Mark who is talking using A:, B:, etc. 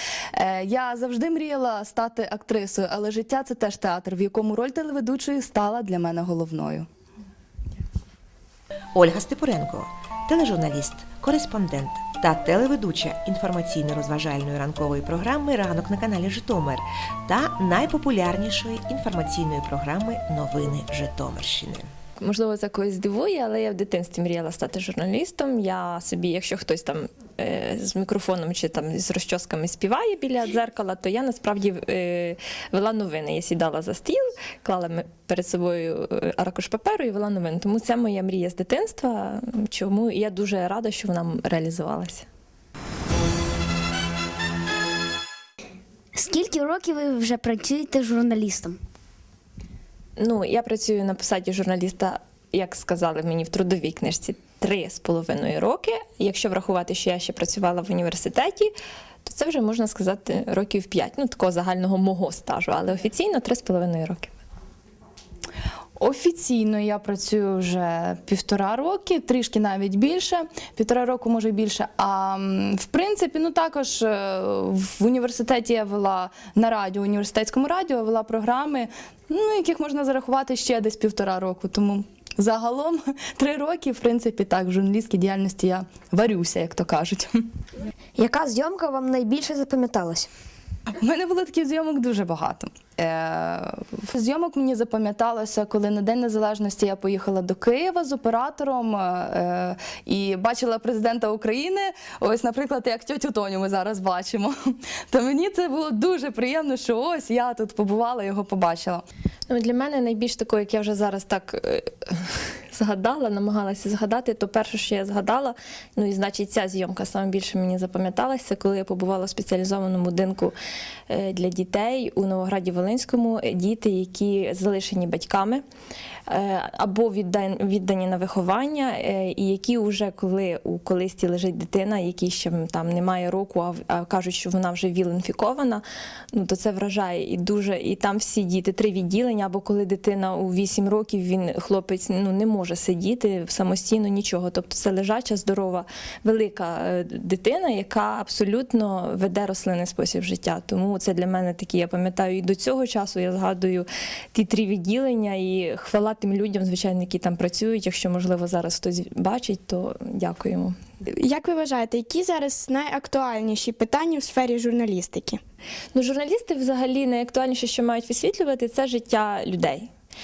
A: Е, Я завжди мріяла стати актрисою, але життя це теж театр, в якому роль телеведучої стала для мене головною.
B: Ольга Степуренко, тележурналіст, кореспондент та телеведуча інформаційно-розважальної ранкової програми Ранок на каналі Житомир та найпопулярнішої інформаційної програми Новини Житомирщини.
C: Можливо, це когось здивує, але я в дитинстві мріяла стати журналістом. Я собі, якщо хтось там е, з мікрофоном чи там з розчосками співає біля дзеркала, то я насправді е, вела новини. Я сідала за стіл, клала перед собою е, аркуш паперу і вела новини. Тому це моя мрія з дитинства. Чому я дуже рада, що вона реалізувалася.
D: Скільки років ви вже працюєте журналістом?
C: Ну, я працюю на посаді журналіста, як сказали мені в трудовій книжці, три з половиною роки. Якщо врахувати, що я ще працювала в університеті, то це вже можна сказати років п'ять. Ну, такого загального мого стажу, але офіційно три з половиною роки.
A: Офіційно я працюю вже півтора роки, трішки навіть більше, півтора року, може більше. А в принципі, ну також е, в університеті я вела на радіо, університетському радіо вела програми, ну яких можна зарахувати ще десь півтора року. Тому загалом три роки, в принципі, так, в журналістській діяльності я варюся, як то кажуть.
E: Яка зйомка вам найбільше запам'яталась?
A: У мене було таких зйомок дуже багато. Е, зйомок мені запам'яталося, коли на День Незалежності я поїхала до Києва з оператором е, і бачила президента України. Ось, наприклад, як тьотю Тоню ми зараз бачимо. То мені це було дуже приємно, що ось я тут побувала, його побачила.
C: Ну, для мене найбільш такою, як я вже зараз так е, згадала, намагалася згадати, то перше, що я згадала, ну і значить, ця зйомка саме більше мені запам'яталася, коли я побувала в спеціалізованому будинку е, для дітей у Новограді Волинському. Е, Діти, які залишені батьками е, або віддані на виховання, і які вже коли у колисті лежить дитина, якій ще там немає року, а, кажуть, що вона вже віл-інфікована, ну то це вражає і дуже. І там всі діти, три відділення, або коли дитина у 8 років, він хлопець ну не може сидіти самостійно нічого. Тобто це лежача, здорова, велика е, дитина, яка абсолютно веде рослинний спосіб життя. Тому це для мене такі, я пам'ятаю, і до цього часу я згадую ті три відділення і хвала тим людям, звичайно, які там працюють. Якщо можливо зараз хтось бачить, то дякуємо.
F: Як ви вважаєте, які зараз найактуальніші питання в сфері журналістики?
C: Ну, журналісти взагалі найактуальніше, що мають висвітлювати, це життя людей.